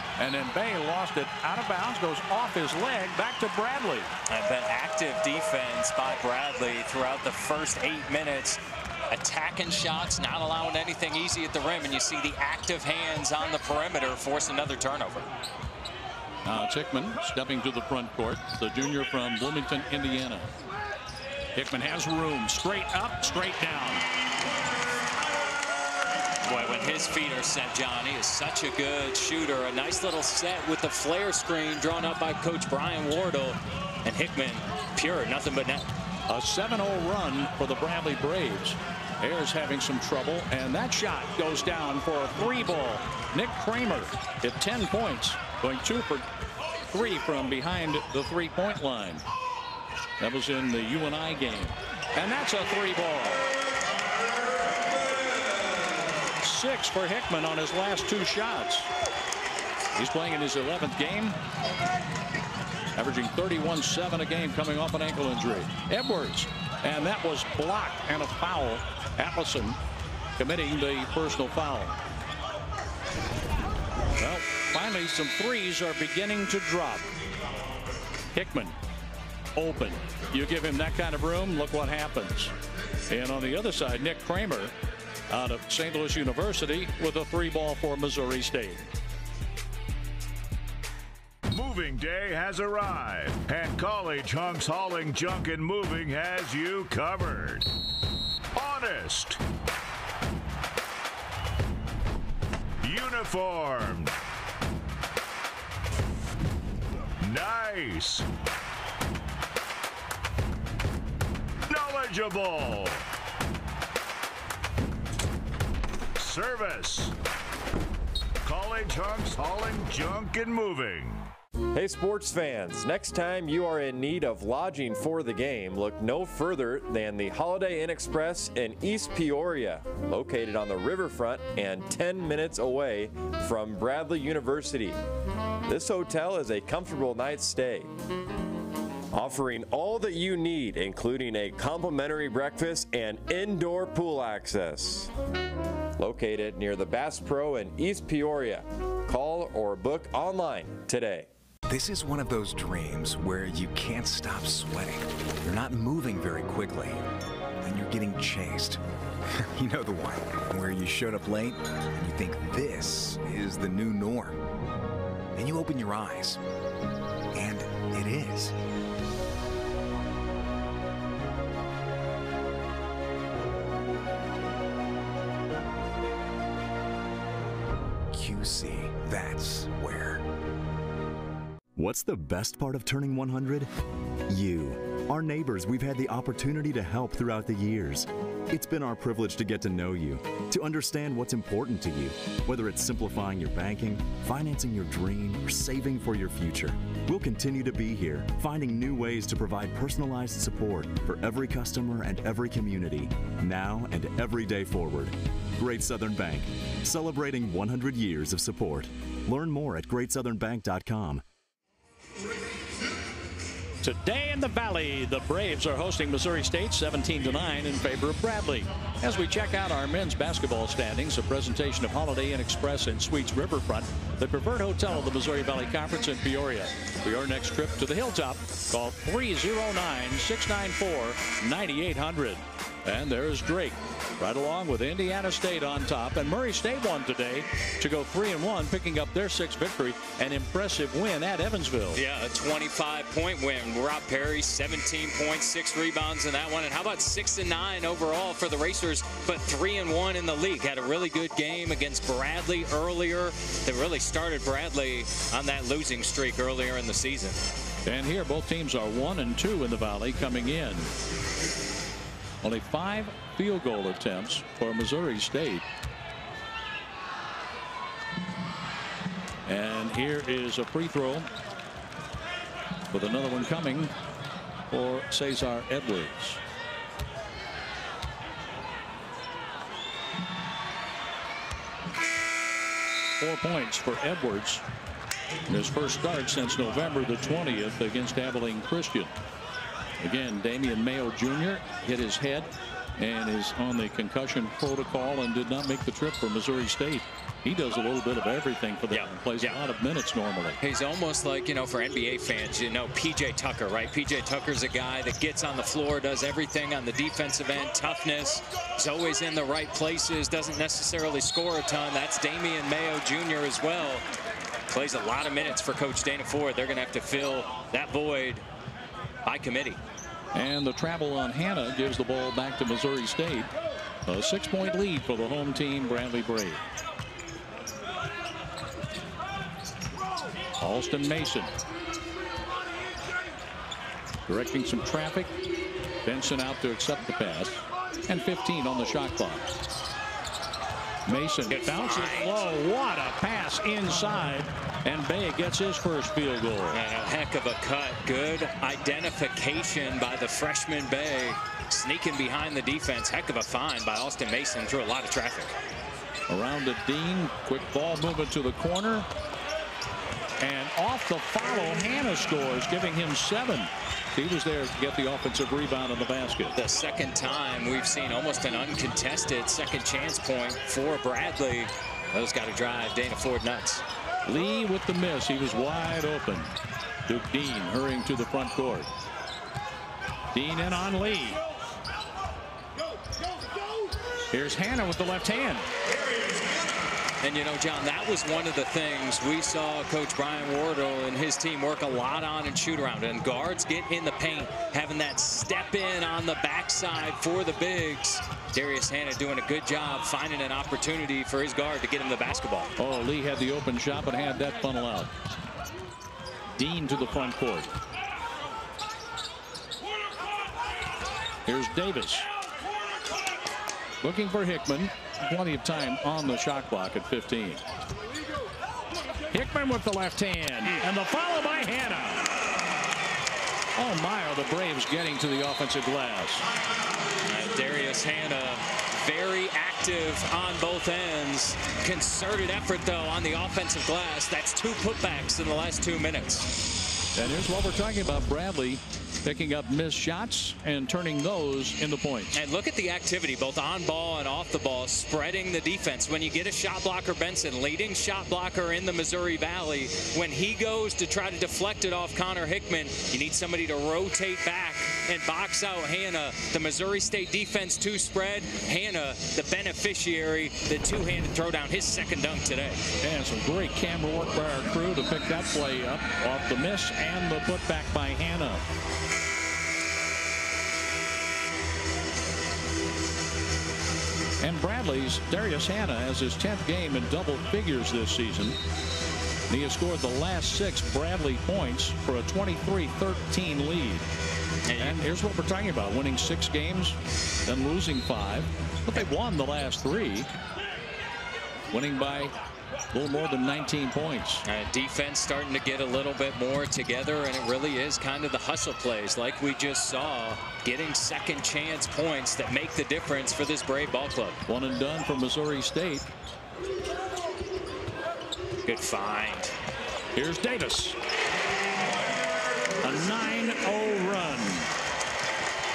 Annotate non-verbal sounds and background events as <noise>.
And then Bay lost it out of bounds, goes off his leg, back to Bradley. And that active defense by Bradley throughout the first eight minutes. Attacking shots, not allowing anything easy at the rim. And you see the active hands on the perimeter force another turnover. Now Hickman stepping to the front court, the junior from Bloomington, Indiana. Hickman has room, straight up, straight down. Boy, when his feet are set, John, he is such a good shooter. A nice little set with the flare screen drawn up by Coach Brian Wardle. And Hickman, pure, nothing but net. A 7-0 run for the Bradley Braves. Ayers having some trouble, and that shot goes down for a three ball. Nick Kramer hit 10 points, going two for three from behind the three-point line. That was in the UNI game. And that's a three ball. Six for Hickman on his last two shots. He's playing in his 11th game. Averaging 31-7 a game coming off an ankle injury. Edwards. And that was blocked and a foul. Atlason committing the personal foul. Well, finally some threes are beginning to drop. Hickman open. You give him that kind of room, look what happens. And on the other side, Nick Kramer out of St. Louis University with a three ball for Missouri State. Moving day has arrived, and College Hunks Hauling Junk and Moving has you covered. Honest. Uniformed. Nice. Knowledgeable. Service. College Hunks Hauling Junk and Moving. Hey, sports fans, next time you are in need of lodging for the game, look no further than the Holiday Inn Express in East Peoria, located on the riverfront and 10 minutes away from Bradley University. This hotel is a comfortable night's stay, offering all that you need, including a complimentary breakfast and indoor pool access. Located near the Bass Pro in East Peoria. Call or book online today. This is one of those dreams where you can't stop sweating. You're not moving very quickly, and you're getting chased. <laughs> you know the one, where you showed up late and you think this is the new norm. And you open your eyes, and it is. QC, that's where. What's the best part of turning 100? You. Our neighbors we've had the opportunity to help throughout the years. It's been our privilege to get to know you, to understand what's important to you, whether it's simplifying your banking, financing your dream, or saving for your future. We'll continue to be here, finding new ways to provide personalized support for every customer and every community, now and every day forward. Great Southern Bank, celebrating 100 years of support. Learn more at greatsouthernbank.com. Today in the Valley, the Braves are hosting Missouri State 17 to 9 in favor of Bradley. As we check out our men's basketball standings, a presentation of Holiday Inn Express and Suites Riverfront, the preferred hotel of the Missouri Valley Conference in Peoria. For your next trip to the Hilltop, call 309 694 9800. And there's Drake right along with Indiana State on top. And Murray State won today to go 3 and 1, picking up their sixth victory. An impressive win at Evansville. Yeah, a 25 point win. Rob Perry, 17 points, six rebounds in that one. And how about 6 and 9 overall for the Racers, but 3 and 1 in the league? Had a really good game against Bradley earlier that really started Bradley on that losing streak earlier in the season. And here, both teams are 1 and 2 in the Valley coming in. Only five field goal attempts for Missouri State. And here is a free throw with another one coming for Cesar Edwards. Four points for Edwards in his first start since November the 20th against Abilene Christian. Again, Damian Mayo Jr. hit his head and is on the concussion protocol and did not make the trip for Missouri State. He does a little bit of everything for them yeah. and plays yeah. a lot of minutes normally. He's almost like, you know, for NBA fans, you know, PJ Tucker, right? PJ Tucker's a guy that gets on the floor, does everything on the defensive end, toughness. He's always in the right places, doesn't necessarily score a ton. That's Damian Mayo Jr. as well. Plays a lot of minutes for Coach Dana Ford. They're going to have to fill that void by committee. And the travel on Hannah gives the ball back to Missouri State. A six-point lead for the home team, Bradley Brave. Alston Mason. Directing some traffic. Benson out to accept the pass. And 15 on the shot clock. Mason it bounces low. What a pass inside. And Bay gets his first field goal. And a heck of a cut. Good identification by the freshman Bay. Sneaking behind the defense. Heck of a find by Alston Mason through a lot of traffic. Around the Deen. Quick ball movement to the corner. And off the follow, Hannah scores, giving him seven. He was there to get the offensive rebound on the basket. The second time we've seen almost an uncontested second chance point for Bradley. Those got to drive Dana Ford nuts. Lee with the miss. He was wide open. Duke Deen hurrying to the front court. Deen in on Lee. Here's Hannah with the left hand. And, you know, John, that was one of the things we saw Coach Brian Wardle and his team work a lot on and shoot around. And guards get in the paint, having that step in on the backside for the bigs. Darius Hannah doing a good job finding an opportunity for his guard to get him the basketball. Oh, Lee had the open shot, but had that funnel out. Deen to the front court. Here's Davis. Looking for Hickman plenty of time on the shot clock at 15. Hickman with the left hand and the follow by Hannah. Oh my, are the Braves getting to the offensive glass. Uh, Darius Hannah very active on both ends. Concerted effort though on the offensive glass. That's two putbacks in the last two minutes. And here's what we're talking about. Bradley picking up missed shots and turning those into points. And look at the activity, both on ball and off the ball, spreading the defense. When you get a shot blocker, Benson, leading shot blocker in the Missouri Valley, when he goes to try to deflect it off Connor Hickman, you need somebody to rotate back and box out Hannah. The Missouri State defense two spread. Hannah, the beneficiary, the two-handed throwdown, his second dunk today. And some great camera work by our crew to pick that play up off the miss and the putback by Hannah. And Bradley's Darius Hannah has his 10th game in double figures this season. He has scored the last six Bradley points for a 23-13 lead. And here's what we're talking about, winning six games, then losing five. But they won the last three, winning by a little more than 19 points. Defense starting to get a little bit more together, and it really is kind of the hustle plays like we just saw, getting second chance points that make the difference for this Brave ball club. One and done for Missouri State. Good find. Here's Davis. A 9-0 run.